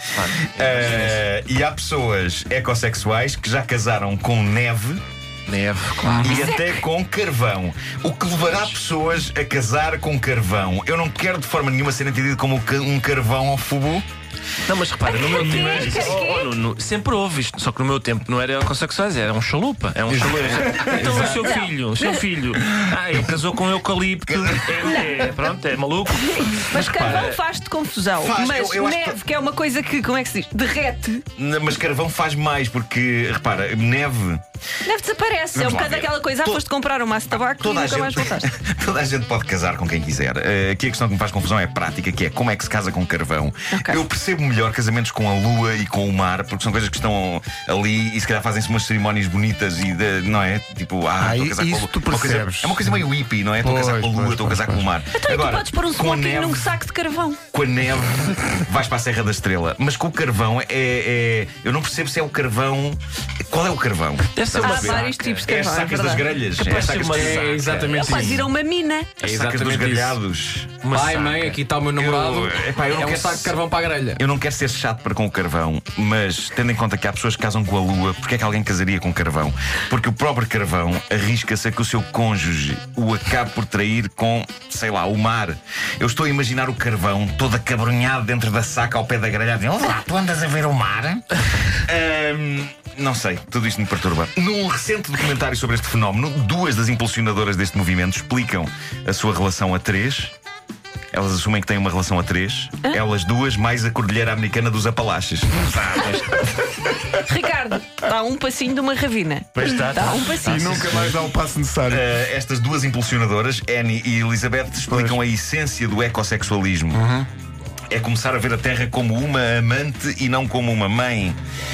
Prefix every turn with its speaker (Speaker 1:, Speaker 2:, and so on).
Speaker 1: Claro.
Speaker 2: Eh, e há pessoas ecossexuais que já casaram com neve
Speaker 1: Neve, claro.
Speaker 2: e até com carvão. O que levará pessoas a casar com carvão? Eu não quero de forma nenhuma ser entendido como ca- um carvão ao fubu.
Speaker 1: Não, mas repara, no meu tempo.
Speaker 3: Quê?
Speaker 1: Oh, oh, Nuno, sempre houve isto, só que no meu tempo não era homossexuais, era um chalupa. É um chalupa. Então o seu filho, o seu filho. Ah, ele casou com um eucalipto. É, é, pronto, é maluco.
Speaker 3: Mas carvão faz-te confusão.
Speaker 2: Faz,
Speaker 3: mas
Speaker 2: eu- eu acho que-
Speaker 3: neve, que é uma coisa que, como é que se diz? Derrete.
Speaker 2: Não, Mas carvão faz mais, porque, repara, neve.
Speaker 3: Neve desaparece. é um
Speaker 2: Vamos lá
Speaker 3: bocado
Speaker 2: ver.
Speaker 3: aquela coisa, ah,
Speaker 2: To-
Speaker 3: foste comprar um maço de tabaco e
Speaker 2: Toda a,
Speaker 3: nunca mais
Speaker 2: gente,
Speaker 3: voltaste.
Speaker 2: toda a gente pode casar com quem quiser. Eh, aqui a questão que me faz confusão é prática, que é como é que se casa com carvão.
Speaker 3: Ok.
Speaker 2: Eu percebo melhor casamentos com a lua e com o mar, porque são coisas que estão ali e se calhar fazem-se umas cerimónias bonitas e de- não é? Tipo, ah,
Speaker 4: Ah,
Speaker 2: estou a casar
Speaker 4: isso
Speaker 2: com a lua.
Speaker 4: tu
Speaker 2: É uma coisa-
Speaker 4: percebes.
Speaker 2: é uma coisa meio hippie, não é? Estou a casar
Speaker 4: Pois,
Speaker 2: com a lua,
Speaker 4: pois,
Speaker 2: estou a casar
Speaker 4: pois,
Speaker 2: com o mar.
Speaker 3: Então e tu podes pôr um
Speaker 2: com a
Speaker 3: smoking
Speaker 2: neve,
Speaker 3: num saco de carvão.
Speaker 2: com a neve, vais para a Serra da Estrela. Mas com o carvão é. é- eu não percebo se é o carvão. Qual é o carvão?
Speaker 1: Deve ser
Speaker 3: Há
Speaker 1: uma
Speaker 3: vários tipos de
Speaker 2: É as
Speaker 3: carvão. é
Speaker 2: sacas das
Speaker 3: verdade.
Speaker 2: grelhas.
Speaker 1: Capaz
Speaker 2: É as
Speaker 1: de ser
Speaker 2: sacas
Speaker 1: Ah, uma
Speaker 2: das-
Speaker 1: saca.
Speaker 5: É exatamente
Speaker 3: Quase
Speaker 5: isso.
Speaker 3: viram uma mina.
Speaker 2: as sacas dos
Speaker 5: exatamente
Speaker 2: galhados.
Speaker 1: uma
Speaker 5: Pai,
Speaker 1: saca.
Speaker 5: mãe, aqui está o meu namorado.
Speaker 2: Eu- eh, epá, eu não
Speaker 5: é um
Speaker 2: quero-
Speaker 5: saco de carvão para a grelha.
Speaker 2: Eu não quero ser chato para com o carvão, mas tendo em conta que há pessoas que casam com a lua, porque é que alguém casaria com carvão? Porque o próprio carvão arrisca-se a que o seu cônjuge o acabe por trair com, sei lá, o mar. Eu estou a imaginar o carvão todo acabrunhado dentro da saca ao pé da grelha, a dizer: Olá, tu andas a ver o mar? Ahm, não sei, tudo isto me perturba. Num recente documentário sobre este fenómeno, duas das impulsionadoras deste movimento explicam a sua relação a três. Elas assumem que têm uma relação a três, elas duas, mais a cordilheira americana dos Apalaches.
Speaker 3: Ricardo, está um passinho de uma ravina.
Speaker 1: Pois está,
Speaker 3: Está
Speaker 1: está.
Speaker 3: um
Speaker 4: E
Speaker 3: passinho.
Speaker 4: nunca mais dá o passo necessário.
Speaker 2: Eh, estas duas impulsionadoras, Annie e Elizabeth, explicam a essência do ecossexualismo. É começar a ver a Terra como uma amante e não como uma mãe.